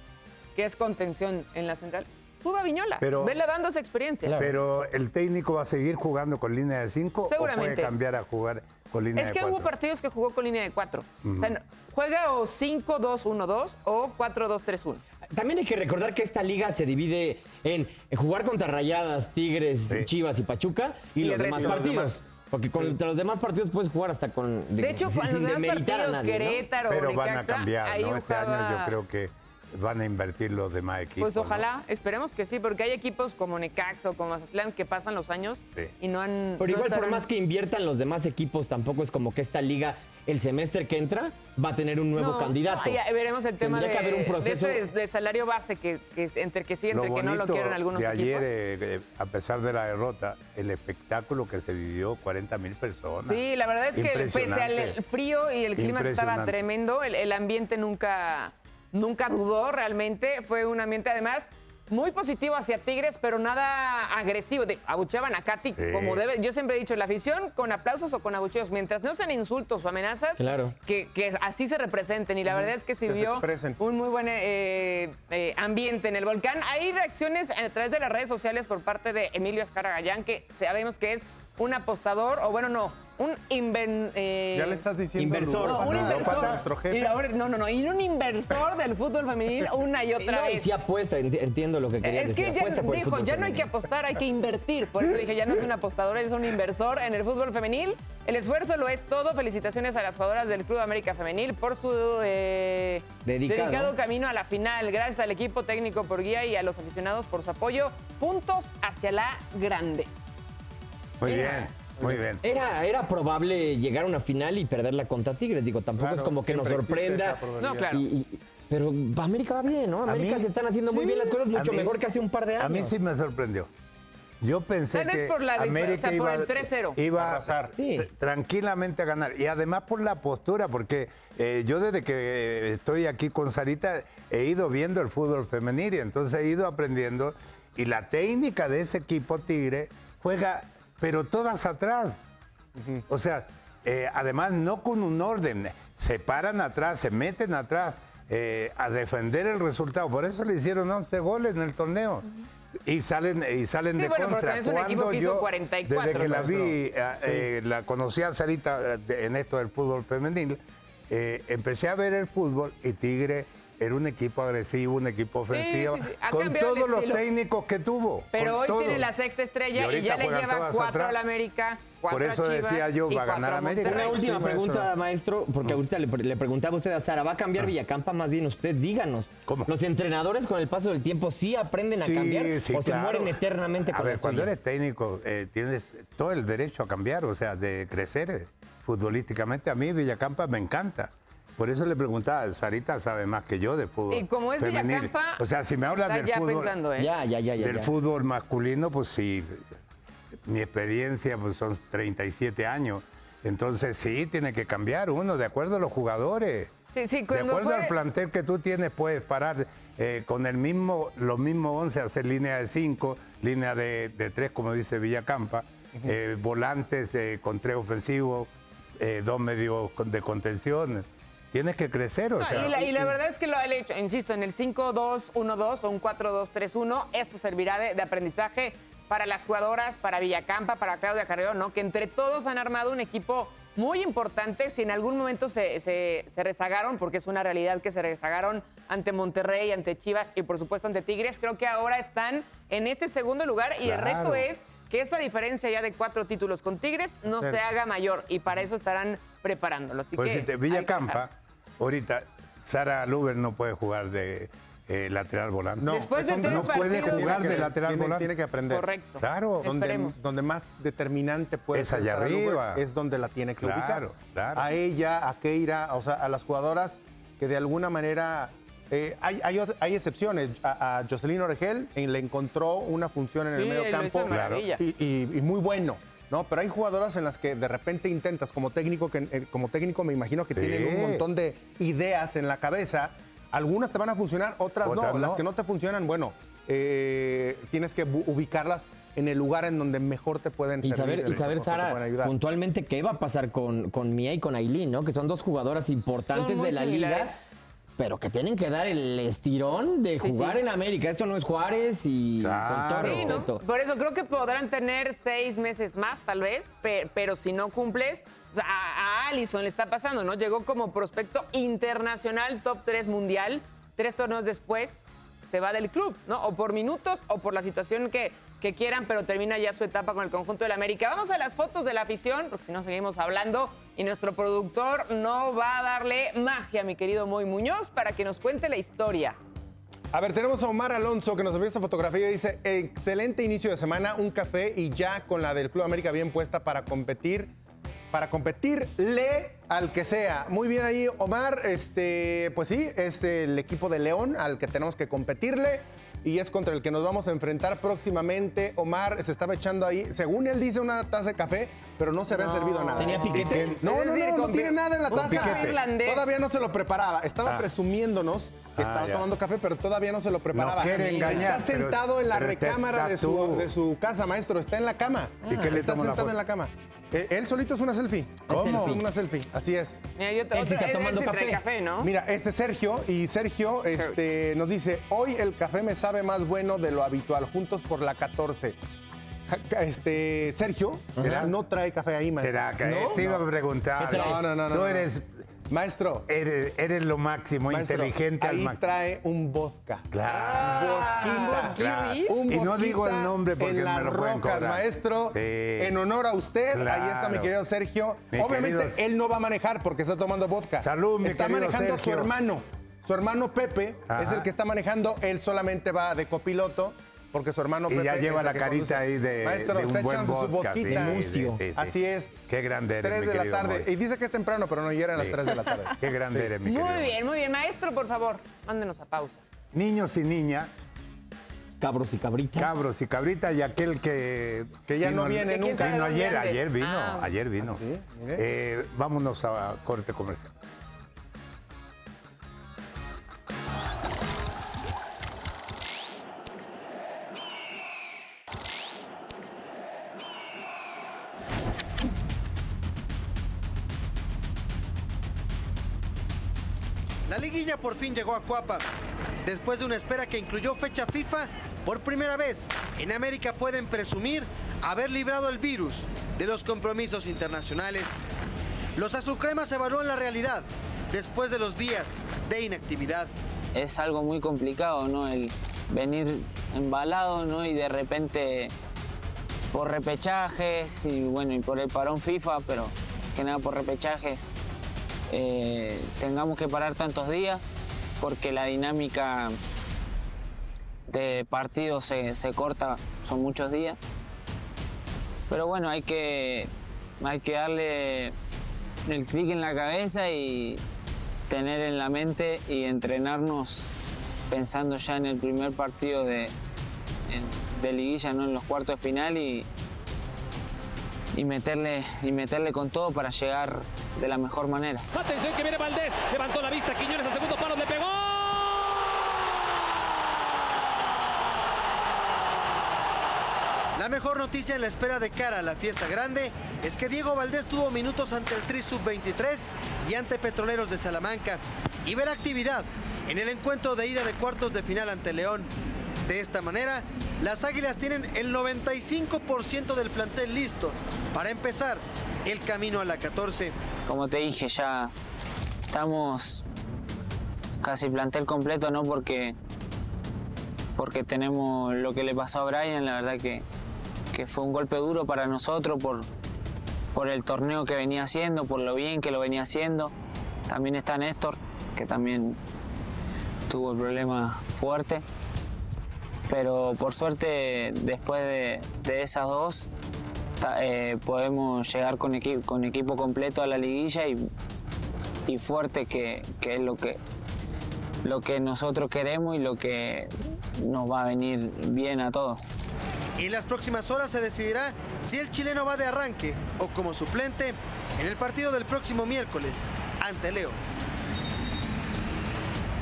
que es contención en la central, suba a Viñolas, Pero- vele dando esa experiencia. Pero el técnico va a seguir jugando con línea de cinco o Seguramente. puede cambiar a jugar con línea Es de que hubo cuatro. partidos que jugó con línea de cuatro. O sea, no- juega o 5-2-1-2 o 4-2-3-1. También hay que recordar que esta liga se divide en jugar contra Rayadas, Tigres, Sí. Chivas y Pachuca y, Y los demás partidos. Porque con los demás partidos puedes jugar hasta con. De hecho, sin- con los demás demeritar a partidos, nadie, ¿no? Querétaro, Pero van a Necaxa, cambiar, ¿no? Este año jugaba- yo creo que van a invertir los demás equipos. Pues ¿no? ojalá, esperemos que sí, porque hay equipos como Necaxa o como Mazatlán que pasan los años Sí. y no han. Pero no igual, por más que inviertan los demás equipos, tampoco es como que esta liga, el semestre que entra, va a tener un nuevo No, candidato. no, ya veremos el tema Tendría de, que haber un proceso. de, ese- de salario base que, que es entre que sí, entre Lo que no lo quieren algunos de ayer, equipos. eh, eh, a pesar de la derrota, el espectáculo que se vivió, 40 mil personas. Sí, la verdad es que pese al frío y el clima que estaba tremendo, el, el ambiente nunca, nunca dudó realmente. Fue un ambiente además muy positivo hacia Tigres, pero nada agresivo. De, abucheaban a Katy Sí. como debe. Yo siempre he dicho, la afición con aplausos o con abucheos, mientras no sean insultos o amenazas, Claro. que, que así se representen. Y la verdad es que se Que se vio un muy buen eh, eh, ambiente en el volcán. Hay reacciones a través de las redes sociales por parte de Emilio Azcarra Gallán, que sabemos que es un apostador, o bueno, no, un inven, eh, Ya le estás diciendo Inversor. no, un inversor. nuestro Y jefe. ahora- no, no, no, y un inversor del fútbol femenil una y otra No, y vez. sí apuesta, enti- entiendo lo que quería Es decir. que ya apuesta dijo, ya no hay que apostar, hay que invertir. Por eso dije, ya no es un apostador, es un inversor en el fútbol femenil. El esfuerzo lo es todo. Felicitaciones a las jugadoras del Club América Femenil por su eh, Dedicado. camino a la final. Gracias al equipo técnico por guía y a los aficionados por su apoyo. Puntos hacia la grande. Muy bien, muy bien. Era, era probable llegar a una final y perderla contra Tigres. Digo, tampoco Claro, es como que nos sorprenda. No, claro. Y- y- pero América va bien, ¿no? A América mí- se están haciendo muy bien las cosas, mucho A mí- mejor que hace un par de años. A mí sí me sorprendió. Yo pensé que por la América o sea, por iba, el 3-0. iba Arrasar. Sí. tr- tranquilamente a ganar. Y además por la postura, porque eh, yo desde que eh, estoy aquí con Sarita he ido viendo el fútbol femenil y entonces he ido aprendiendo. Y la técnica de ese equipo Tigre juega, pero todas atrás. O sea, eh, además no con un orden, se paran atrás, se meten atrás eh, a defender el resultado. Por eso le hicieron 11 goles en el torneo. Y salen, y salen Sí, de bueno, pero contra. también es un equipo Cuando que hizo yo, 44, desde que la vi, eh, eh, la conocí a Sarita en esto del fútbol femenil, empecé a ver el fútbol y Tigre era un equipo agresivo, un equipo ofensivo, sí, sí. Ha con todos los técnicos que tuvo. Pero hoy todo. tiene la sexta estrella y, ahorita ya le lleva cuatro a la América, Por eso Chivas decía yo, va a ganar América. Una última Sí, pregunta, maestro. maestro, porque ahorita le, le preguntaba usted a Sara, ¿va a cambiar Villacampa? Más bien usted, díganos. ¿Cómo? ¿Los entrenadores con el paso del tiempo sí aprenden a cambiar sí, o se mueren eternamente A ver, la cuando suya? eres técnico, eh, tienes todo el derecho a cambiar, o sea, de crecer futbolísticamente. A mí Villacampa me encanta. Por eso le preguntaba, Sarita sabe más que yo de fútbol. Y como es femenil. Villacampa, O sea, si me hablas del ya fútbol, pensando, ¿eh? Ya, ya, ya, ya. del ya. fútbol masculino, pues sí. Mi experiencia pues, son 37 años. Entonces sí, tiene que cambiar uno de acuerdo a los jugadores. Sí, sí, De acuerdo fue- al plantel que tú tienes, puedes parar eh, con el mismo, los mismos 11, hacer línea de 5, línea de, 3, como dice Villacampa, eh, volantes eh, con tres ofensivos, eh, dos medios de contención. Tienes que crecer, o No, sea. y, la, y la verdad es que lo ha hecho, insisto, en el 5-2-1-2 o un 4-2-3-1, esto servirá de, de aprendizaje para las jugadoras, para Villacampa, para Claudia Carrero, ¿no? Que entre todos han armado un equipo muy importante. Si en algún momento se, se- se rezagaron, porque es una realidad que se rezagaron ante Monterrey, ante Chivas y por supuesto ante Tigres, creo que ahora están en ese segundo lugar y el reto es que esa diferencia ya de cuatro títulos con Tigres no se haga mayor y para eso estarán preparándolo. Así Pues que que Villacampa, ahorita, Sara Luber no puede jugar de eh, lateral volante. No, Después de son tres no puede jugar de lateral tiene- volante. Tiene que aprender. Correcto. Claro. Donde, donde más determinante puede Es ser allá Sara Luber arriba. es donde la tiene que Claro, ubicar. claro. A ella, a Keira, o sea, a las jugadoras que de alguna manera eh, hay, hay, excepciones. A, a Jocelyn Oregel eh, le encontró una función en el Sí, medio campo y, y- y muy bueno. ¿no? Pero hay jugadoras en las que de repente intentas, como técnico, que, eh, como técnico me imagino que Sí. tienen un montón de ideas en la cabeza. Algunas te van a funcionar, otras, Otras no. no. Las que no te funcionan, bueno, eh, tienes que ubicarlas en el lugar en donde mejor te pueden Y servir, saber, en y saber Sara, puntualmente qué va a pasar con, con Mia y con Aileen, ¿no? Que son dos jugadoras importantes Son de la similares. liga, pero que tienen que dar el estirón de Sí, jugar sí. en América. Esto no es Juárez y con todo respeto. Por eso creo que podrán tener seis meses más, tal vez, pe- pero si no cumples, o sea, a, a Allison le está pasando, ¿no? Llegó como prospecto internacional, top 3 mundial, tres torneos después se va del club, ¿no? O por minutos o por la situación que que quieran, pero termina ya su etapa con el conjunto del América. Vamos a las fotos de la afición, porque si no seguimos hablando y nuestro productor no va a darle magia, mi querido Moy Muñoz, para que nos cuente la historia. A ver, tenemos a Omar Alonso que nos envió esta fotografía y dice, excelente inicio de semana, un café y ya con la del Club América bien puesta para competir, para competirle al que sea. Muy bien ahí, Omar, este, pues sí, es el equipo de León al que tenemos que competirle y es contra el que nos vamos a enfrentar próximamente. Omar se estaba echando ahí, según él dice, una taza de café, pero no se había No. servido nada. ¿Tenía piquete? No, no, no, no tiene nada en la taza. Todavía no se lo preparaba. Estaba Ah. presumiéndonos que Ah, estaba ya. tomando café, pero todavía no se lo preparaba. No quiere Está sentado pero- en la recámara de su, de su casa, maestro. Está en la cama. ¿Y qué le Está sentado en la cama. Eh, él solito es una selfie. ¿Cómo? Una selfie, así es. Mira, yo te Él sí está tomando trae café. ¿no? Mira, este es Sergio y Sergio este, nos dice, hoy el café me sabe más bueno de lo habitual, juntos por la 14. Ja- Este, Sergio, ¿Será? no trae café ahí, maestro. ¿Será que ¿No? te iba a preguntar? No, no, no, no, Tú no. eres, Maestro, eres, eres lo máximo, maestro, inteligente al ahí máximo. trae un vodka. Claro. Vodquita. claro. Un Y no digo el nombre porque en me lo pueden rocas, cobrar. maestro. Sí. En honor a usted, ahí está mi querido Sergio. Mi Obviamente querido- él no va a manejar porque está tomando vodka. Salud, mi Está querido manejando a su hermano. Su hermano Pepe Ajá. es el que está manejando. Él solamente va de copiloto porque su hermano Y Pepe ya lleva la carita conduce. ahí de, Maestro, de un está buen echando su vodka. sí, sí, sí, sí. Así es. Qué grande eres, 3 mi de la tarde. Moy. Y dice que es temprano, pero no, ya eran las Sí. 3 de la tarde. Qué grande eres, mi querido. Muy Moy. bien, muy bien. Maestro, por favor, mándenos a pausa. Niños y niñas, Cabros y cabritas. cabros y cabritas y aquel que... Que ya no vino- viene ¿De quién nunca. Vino ayer, ande? ayer vino, Ah. ayer vino. ¿Ah, sí? Mire. Eh, vámonos a corte comercial. Por fin llegó a Cuapa. Después de una espera que incluyó fecha FIFA, por primera vez en América pueden presumir haber librado el virus de los compromisos internacionales. Los azulcremas evalúan la realidad después de los días de inactividad. es algo muy complicado, ¿no? El venir embalado, ¿no? Y de repente por repechajes y bueno, y por el parón FIFA, pero que nada por repechajes, eh, tengamos que parar tantos días porque la dinámica de partido se, se corta, son muchos días. Pero bueno, hay que, hay que darle el clic en la cabeza y tener en la mente y entrenarnos pensando ya en el primer partido de, de liguilla, ¿no? en los cuartos de final y, y, meterle, y meterle con todo para llegar de la mejor manera. Atención que viene Valdés. Levantó la vista. Quiñones a segundo palo. Le pegó. La mejor noticia en la espera de cara a la fiesta grande es que Diego Valdés tuvo minutos ante el Tri Sub-23 y ante Petroleros de Salamanca y verá actividad en el encuentro de ida de cuartos de final ante León. De esta manera, las Águilas tienen el 95% del plantel listo para empezar el camino a la 14. Como te dije, ya estamos casi plantel completo, ¿no? Porque, porque tenemos lo que le pasó a Brian, la verdad que, que fue un golpe duro para nosotros por, por el torneo que venía haciendo, por lo bien que lo venía haciendo. También está Néstor, que también tuvo el problema fuerte. Pero por suerte, después de, esas dos, eh, podemos llegar con, equi- con equipo completo a la liguilla y, y fuerte, que, que es lo que, lo que nosotros queremos y lo que nos va a venir bien a todos. En las próximas horas se decidirá si el chileno va de arranque o como suplente en el partido del próximo miércoles ante León.